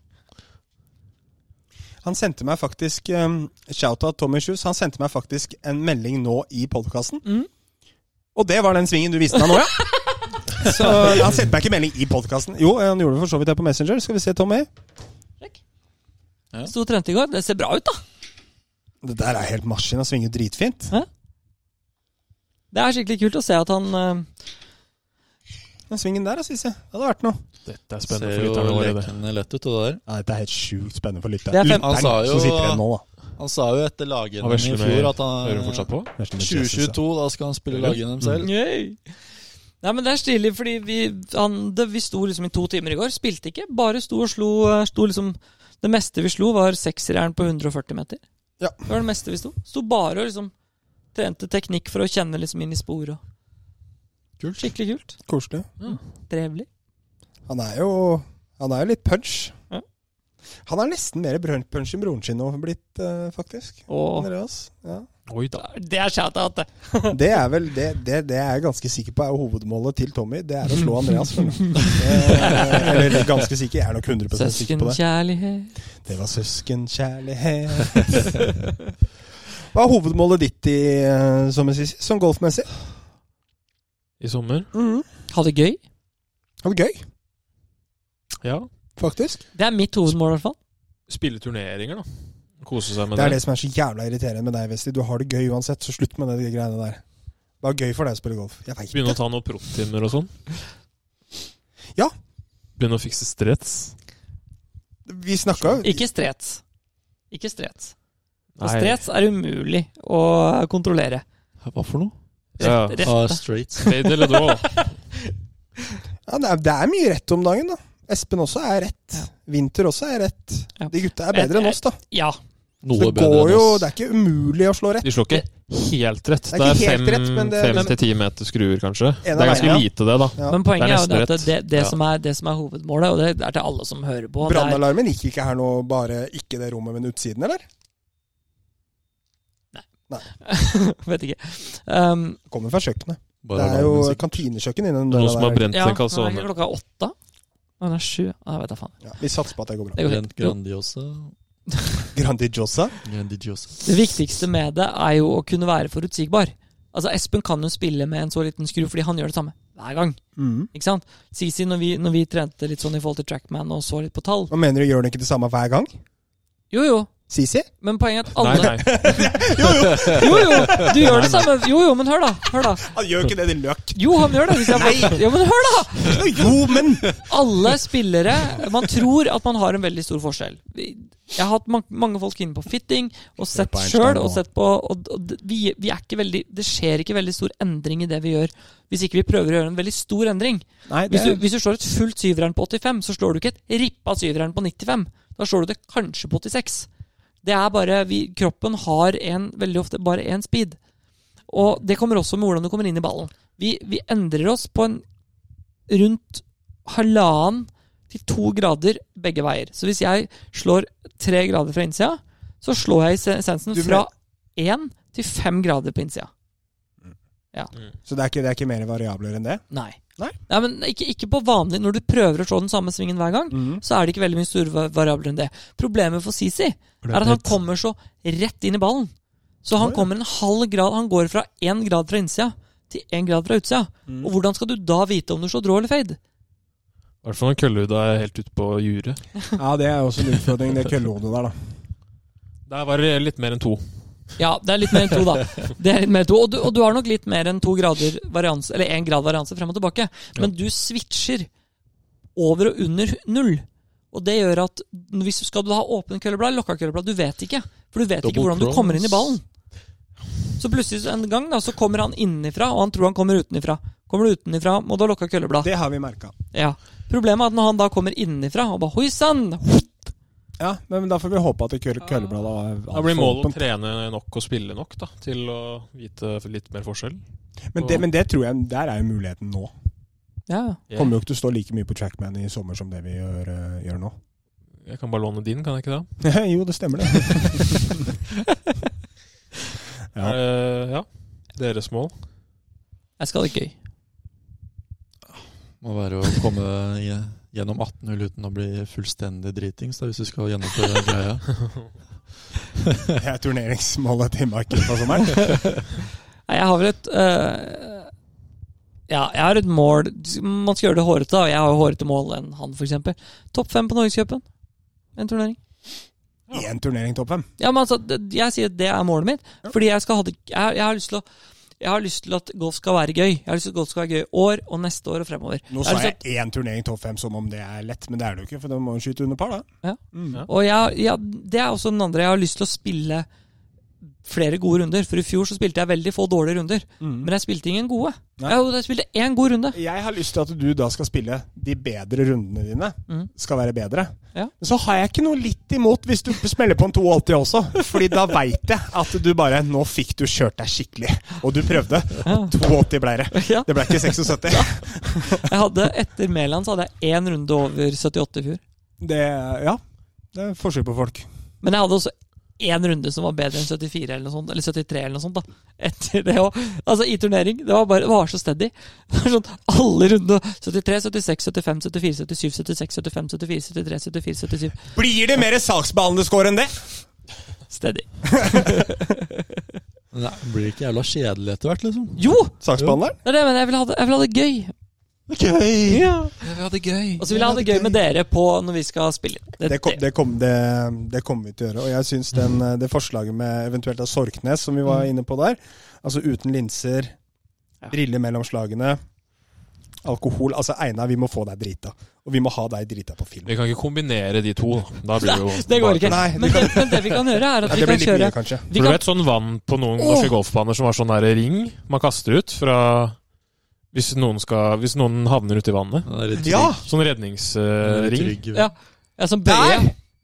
Han sendte meg faktisk um, Shout-out Tommy Shoes. Han sendte meg faktisk en melding nå i podkasten. Mm. Mhm. Og det var den svingen du viste meg nå, ja. Så Han sendte meg ikke melding i podkasten. Jo, han gjorde det for så vidt det på Messenger. Skal vi se, Tommy. Ja. Sto og trente i går. Det ser bra ut, da. Det der er helt maskin. Han svinger dritfint. Det er skikkelig kult å se at han eh, Den svingen der, da, Sisse. Det hadde vært noe. Dette er Ser spennende for jo lytterne våre. det. lekende lett ut, det der. Ja, dette er helt sjukt spennende for lytteren. Det er fem- Lytteren Han sa jo- som sitter igjen nå, da. Han sa jo etter lag-NM Han i vesler fjor med- at han Hører hun fortsatt på? Nesten litt Jesus, 2022, da skal han spille lag-NM selv. Yay. Nei, men Det er stilig, fordi vi, han, det, vi sto liksom i to timer i går. Spilte ikke, bare sto og slo. eh, Sto liksom, det meste vi slo, var sekseren på 140 meter. Ja. Det var det meste vi sto. Sto bare og liksom trente teknikk for å kjenne liksom inn i sporet. Kult. Skikkelig kult. da. Koselig. Trevelig. Han er jo Han er jo litt punch. Ja. Han er nesten mer brun- punch enn broren sin nå blitt, eh, faktisk. Og Andreas. Ja. Oi da. det er shout-out, det. Det er vel det, det, det er jeg ganske sikker på er hovedmålet til Tommy. Det er å slå Andreas. føler jeg. Eh, Eller ganske sikker. Jeg er nok 100 sikker på det. Søskenkjærlighet. Det var søskenkjærlighet. Hva er hovedmålet ditt i, eh, som, en sis- som golfmessig? I sommer? Ha det gøy. Det var gøy, Ja. faktisk. Det er mitt hovedmål, i hvert fall. Spille turneringer, da. Kose seg med Det er det. det som er så jævla irriterende med deg, Vesti. Du har det gøy uansett, så slutt med det de greiene der. Det var gøy for deg å spille golf. Jeg vet Begynne det. å ta noen profftimer og sånn. Ja. Begynne å fikse strets. Vi snakka jo Ikke strets. Ikke strets. Og Nei. strets er umulig å kontrollere. Mm. Hva for noe? Ja. Rett- Ah, rette. straight. Fade eller draw. ja, det, er, det er mye rett om dagen, da. Espen også er rett. Winter også er rett. Ja. De gutta er bedre enn oss, da. Ja. Noe Det bedre går enn jo oss. Det er ikke umulig å slå rett. De slår ikke helt rett. Det er Det er ikke helt fem, rett, men det- fem til ti meter skruer, kanskje. Det En av er ganske veiene. lite, det, da. Ja. Men poenget Det er, er jo det nesten at det, det, Ja. som er, det som er hovedmålet, og det er til alle som hører på det er, Brannalarmen gikk ikke her nå, bare ikke det rommet, men utsiden, eller? Vet ikke. Um, Det Kommer fra kjøkkenet. Det Bare er jo alarmen, sikkert. kantinekjøkken innen Noen døra som har der. brent ja, en men er calzone. ikke klokka åtte? Nei, Den er sju. Nei, Jeg vet da faen. Ja, vi satser på at det går bra. Det går Brent fint. Grandiosa. Grandiosa. Grandiosa. Det viktigste med det er jo å kunne være forutsigbar. Altså, Espen kan jo spille med en så liten skru fordi han gjør det samme hver gang. Mm. ikke sant? Sisi, når vi, når vi trente litt sånn i forhold til Trackman og så litt på tall Hva mener du, gjør den ikke det samme hver gang? Jo, jo. Sisi? Men poenget er at Nei, alle nei. Jo, jo, du gjør det samme. Jo, jo, men hør, da. Hør da. Han gjør ikke det, din løk. Jo, han gjør det. Hvis jeg jo, men hør, da! Jo, men Alle spillere Man tror at man har en veldig stor forskjell. Jeg har hatt man mange folk inne på fitting og sett på Einstein sjøl. Og nå. sett på og, og d- vi, vi er ikke veldig Det skjer ikke veldig stor endring i det vi gjør, hvis ikke vi prøver å gjøre en veldig stor endring. Nei, Hvis du, hvis du slår et fullt syveren på 85, så slår du ikke et rippa syveren på 95. Da slår du det kanskje på 86. Det er bare vi, Kroppen har en, veldig ofte bare én speed. Og det kommer også med hvordan du kommer inn i ballen. Vi, vi endrer oss på en rundt halvannen til to grader begge veier. Så hvis jeg slår tre grader fra innsida, så slår jeg i se- essensen Du fra én til fem grader på innsida. Så det er, ikke, det er ikke mer variabler enn det? Nei. Nei. men ikke, ikke på vanlig Når du prøver å slå den samme svingen hver gang, Mhm. så er det ikke veldig mye store va- variabler enn det. Problemet for Sisi er at han kommer så rett inn i ballen. Så han Oi. kommer en halv grad Han går fra én grad fra innsida til én grad fra utsida. Mm. Og hvordan skal du da vite om du slår drå eller fade? I hvert fall når køllehuden er helt ute på juret. Ja, det er også en utfordring, det køllehodet der, da. Der var det litt mer enn to. Ja, det er litt mer enn to, da. Det er litt mer enn to. Og, du, og du har nok litt mer enn to grader varianse, eller én grad varianse frem og tilbake. Men du switcher over og under null. Og det gjør at hvis du skal du ha åpen kølleblad eller lukka kølleblad, du vet ikke. For du vet ikke Double hvordan du kommer inn i crowns. ballen. Så plutselig så en gang da, så kommer han innenfra, og han tror han kommer utenfra. Kommer du utenfra, må du ha lukka Ah. kølleblad. Det har vi merka. Ja. Problemet er at når han da kommer innenfra og bare hoi sann, Ja, men da får vi håpe at det kølle- køllebladet er Ah. Da blir altfor målet å åpent. trene nok og spille nok da, til å vite litt mer forskjell. Men det, men det tror jeg Der er jo muligheten nå. ja. Kommer jo ikke til å stå like mye på Trackman i sommer som det vi gjør, eh, gjør nå. Jeg kan bare låne din, kan jeg ikke det? jo, det stemmer, det. Ja. Er det- Eh, ja. Deres mål. Jeg skal ha det gøy. Må være å komme i- gjennom 18-hull uten å bli fullstendig dritings da, hvis du skal gjennomføre den greia. Det er turneringsmålet til Mike i løpet av sommeren. Nei, jeg har vel et øh, Ja, jeg har et mål Man skal gjøre det hårete, da. Jeg har jo hårete mål enn han, f.eks. Topp fem på Norgescupen. En turnering. Én turnering topp fem. Ja, men altså, det- jeg sier at det er målet mitt. Fordi jeg skal ha det jeg, jeg har lyst til å jeg har lyst til at golf skal være gøy. Jeg har lyst til at golf skal være gøy i år og neste år og fremover. Nå Jeg har sa lyst til jeg én turnering topp fem som om det er lett, men det er det jo ikke. For da må du skyte under par, da. Ja. Mm. Ja. Og jeg, ja, det er også den andre. Jeg har lyst til å spille flere gode runder. For i fjor så spilte jeg veldig få dårlige runder. Men jeg spilte ingen gode. Mm. Nei. Jeg, jeg spilte én god runde. Jeg har lyst til at du da skal spille de bedre rundene dine. Mm. Skal være bedre. Ja. Men så har jeg ikke noe litt imot hvis du smeller på en 82 også. Fordi da veit jeg at du bare Nå fikk du kjørt deg skikkelig. Og du prøvde. Ja. 82 ble det. Ja. Det ble ikke 76. Jeg hadde, etter Mæland så hadde jeg én runde over 78 i fjor. Det Ja. Det er forskjell på folk. Men jeg hadde også én runde som var bedre enn 74 eller noe sånt, eller 73 eller noe sånt. da. Etter det også. Altså i turnering. Det var bare, det var så steady. Det var sånn alle rundene. 73, 76, 75, 74, 77, 76, 75, 74, 73, 74, 77. Blir det mer saksbehandlende score enn det? Steady. Men det blir ikke jævla kjedelig etter hvert, liksom. Jo! Saksbehandleren? Det er det jeg mener. Jeg vil ha det, jeg vil ha det gøy. Okay. Jeg vil ha det gøy. Altså, Og så vil jeg ha det gøy med dere på når vi skal spille. Det, kom, det, kom, det, det kommer vi til å gjøre. Og jeg syns den, Mm. eh, det forslaget med eventuelt av Sorknes, som vi var inne på der, altså uten linser, Ja. briller mellom slagene, alkohol Altså, Einar, vi må få deg drita. Og vi må ha deg drita på film. Vi kan ikke kombinere de to. Da Da blir det jo Det går ikke. Nei, det men, det, men det vi kan gjøre, er at Ja, det vi kan blir litt kjøre mye, kanskje. vi For du kan, vet sånn vann på noen norske golfbaner som har sånn der ring man kaster ut fra Hvis noen, skal, hvis noen havner uti vannet. Det er litt Ja! trygg- Sånn det er litt redningsring. trygg. Ja. ja, som bøye. Der!